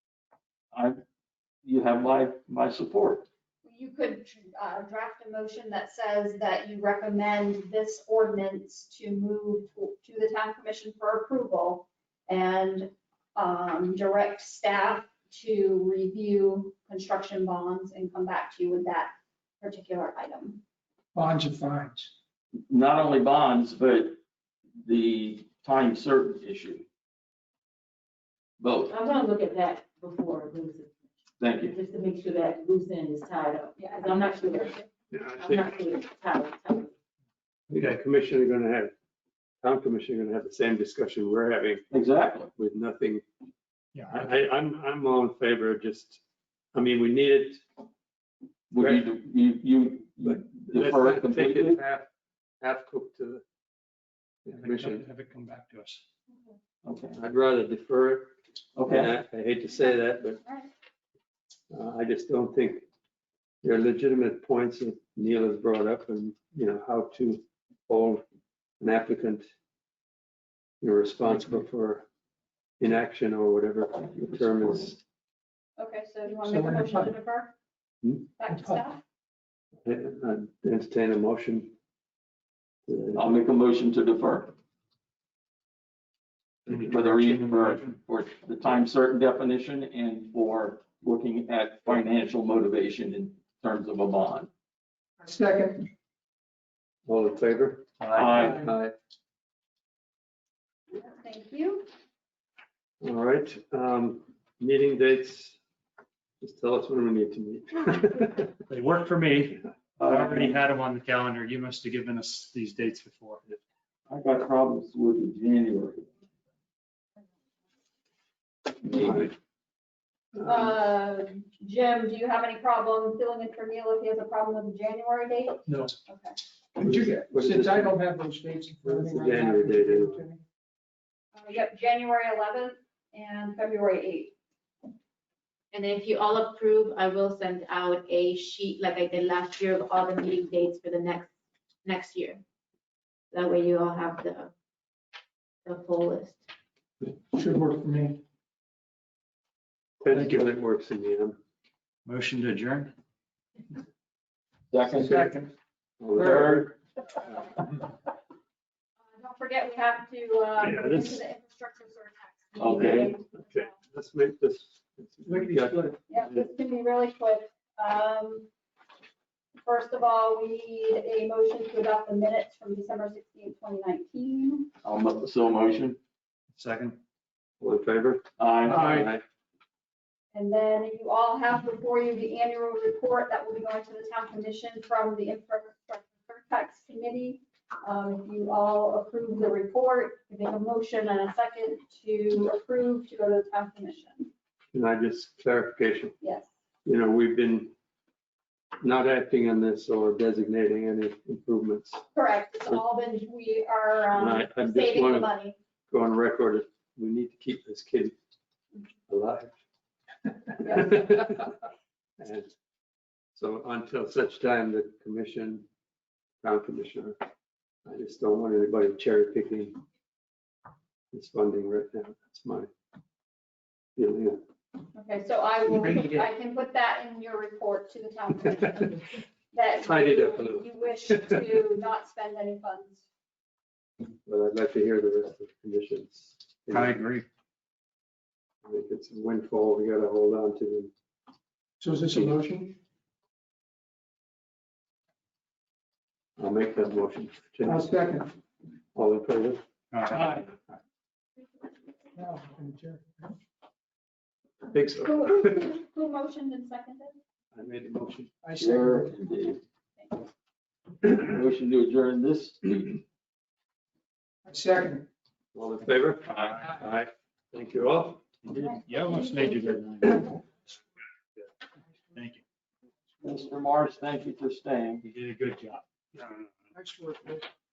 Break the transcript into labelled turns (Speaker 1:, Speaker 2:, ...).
Speaker 1: I, you have my, my support.
Speaker 2: You could uh, draft a motion that says that you recommend this ordinance to move to to the town commission for approval and um, direct staff to review construction bonds and come back to you with that particular item.
Speaker 3: bonds and fines.
Speaker 1: Not only bonds, but the time certain issue. Both,
Speaker 4: I'm gonna look at that before I lose it.
Speaker 1: thank you.
Speaker 4: Just to make sure that loose end is tied up.
Speaker 2: Yeah.
Speaker 4: Because I'm not sure.
Speaker 5: Yeah, I
Speaker 4: I'm
Speaker 5: think, I
Speaker 4: not sure it's tied up. tied up.
Speaker 5: think that commission are gonna have, town commission are gonna have the same discussion we're having
Speaker 1: Exactly.
Speaker 5: with nothing.
Speaker 3: Yeah,
Speaker 5: I, I, I'm, I'm all in favor of just, I mean, we need it,
Speaker 1: Would you, do- you, you-
Speaker 5: but
Speaker 1: you
Speaker 5: let's
Speaker 1: defer it
Speaker 5: not take
Speaker 1: completely?
Speaker 5: it half, half cooked to
Speaker 3: Have it
Speaker 5: the
Speaker 3: come-
Speaker 5: commission.
Speaker 3: have it come back to us.
Speaker 1: Okay,
Speaker 5: I'd rather defer it.
Speaker 1: okay.
Speaker 5: And I I hate to say that, but uh, I just don't think there are legitimate points that Neil has brought up and, you know, how to hold an applicant you're responsible for inaction or whatever the term is.
Speaker 2: Okay, so you want
Speaker 3: So
Speaker 2: to make a
Speaker 3: we're
Speaker 2: motion to
Speaker 3: done.
Speaker 2: defer?
Speaker 5: uh, Hmm?
Speaker 2: Back to staff?
Speaker 5: I I'd Entertain a motion. Uh,
Speaker 1: I'll make a motion to defer for the reason, for, for the time certain definition and for looking at financial motivation in terms of a bond.
Speaker 3: Second.
Speaker 5: All in favor?
Speaker 1: Aye.
Speaker 5: Aye.
Speaker 2: Thank you.
Speaker 5: All right, um, meeting dates. Just tell us when we need to meet.
Speaker 6: They work for me. I already
Speaker 1: I
Speaker 6: had them on the calendar. You must have given us these dates before.
Speaker 1: got problems with the January. Maybe.
Speaker 5: Um,
Speaker 2: Uh, Jim, do you have any problem filling in for Neil if he has a problem with the January date?
Speaker 3: No.
Speaker 2: Okay.
Speaker 3: Would you get,
Speaker 5: What is
Speaker 3: since
Speaker 5: this?
Speaker 3: I don't have those dates in front of me
Speaker 5: What's
Speaker 3: right
Speaker 5: the
Speaker 3: now.
Speaker 5: January
Speaker 3: would you
Speaker 5: date,
Speaker 3: give it to me?
Speaker 2: Uh, Yep, January 11th and February
Speaker 4: And if you all approve, I will send out a sheet like I did last year of all the meeting dates for the next, next year. That way you all have the, the full list.
Speaker 3: Should work for me.
Speaker 5: Depends when it works in the end.
Speaker 6: Motion to adjourn?
Speaker 1: Second.
Speaker 3: Second.
Speaker 5: All in favor?
Speaker 1: Third.
Speaker 2: eighth. Uh, Don't forget, we have to, uh,
Speaker 5: Yeah,
Speaker 2: into the
Speaker 5: this-
Speaker 2: infrastructure surtax.
Speaker 1: Okay.
Speaker 5: Okay, let's make this.
Speaker 3: Lickety split.
Speaker 2: Yeah, this can be really quick. Um, First of all, we need a motion to adopt the minutes from December 16th, 2019.
Speaker 1: I'll mo- so motion.
Speaker 6: Second?
Speaker 5: All in favor?
Speaker 1: Aye.
Speaker 3: Aye.
Speaker 2: And then you all have before you the annual report that will be going to the town commission from the infrastructure tax committee. Um, if you all approve the report, you make a motion and a second to approve to go to the town commission.
Speaker 5: Can I just clarification?
Speaker 2: Yes.
Speaker 5: You know, we've been not acting on this or designating any improvements.
Speaker 2: Correct. It's all been, we are, um,
Speaker 5: I- I just
Speaker 2: saving the
Speaker 5: wanted-
Speaker 2: money.
Speaker 5: Go on record, we need to keep this kid alive. And so until such time, the commission, town commissioner, I just don't want anybody cherry picking this funding right now. That's my feeling.
Speaker 2: Okay, so I will,
Speaker 3: Bring it in.
Speaker 2: I can put that in your report to the town commission. That
Speaker 5: Tidy it up a little.
Speaker 2: You wish to not spend any funds.
Speaker 5: But I'd like to hear the rest of the conditions.
Speaker 6: I
Speaker 5: I
Speaker 6: agree.
Speaker 5: think it's a windfall we gotta hold on to.
Speaker 3: So is this a motion?
Speaker 5: I'll make that motion.
Speaker 3: I'll second.
Speaker 5: All in favor?
Speaker 6: All right.
Speaker 3: Now, I'm gonna adjourn.
Speaker 5: I think so.
Speaker 2: Who, who- who motioned and seconded?
Speaker 5: I made the motion.
Speaker 3: I
Speaker 1: Sure,
Speaker 3: second.
Speaker 1: indeed. Motion to adjourn this. meeting.
Speaker 3: I second.
Speaker 5: All in favor? Aye. Thank you all.
Speaker 6: You almost made your deadline. Thank you.
Speaker 1: Mr. Marsh, thank you for staying.
Speaker 6: You did a good job.
Speaker 3: Next word.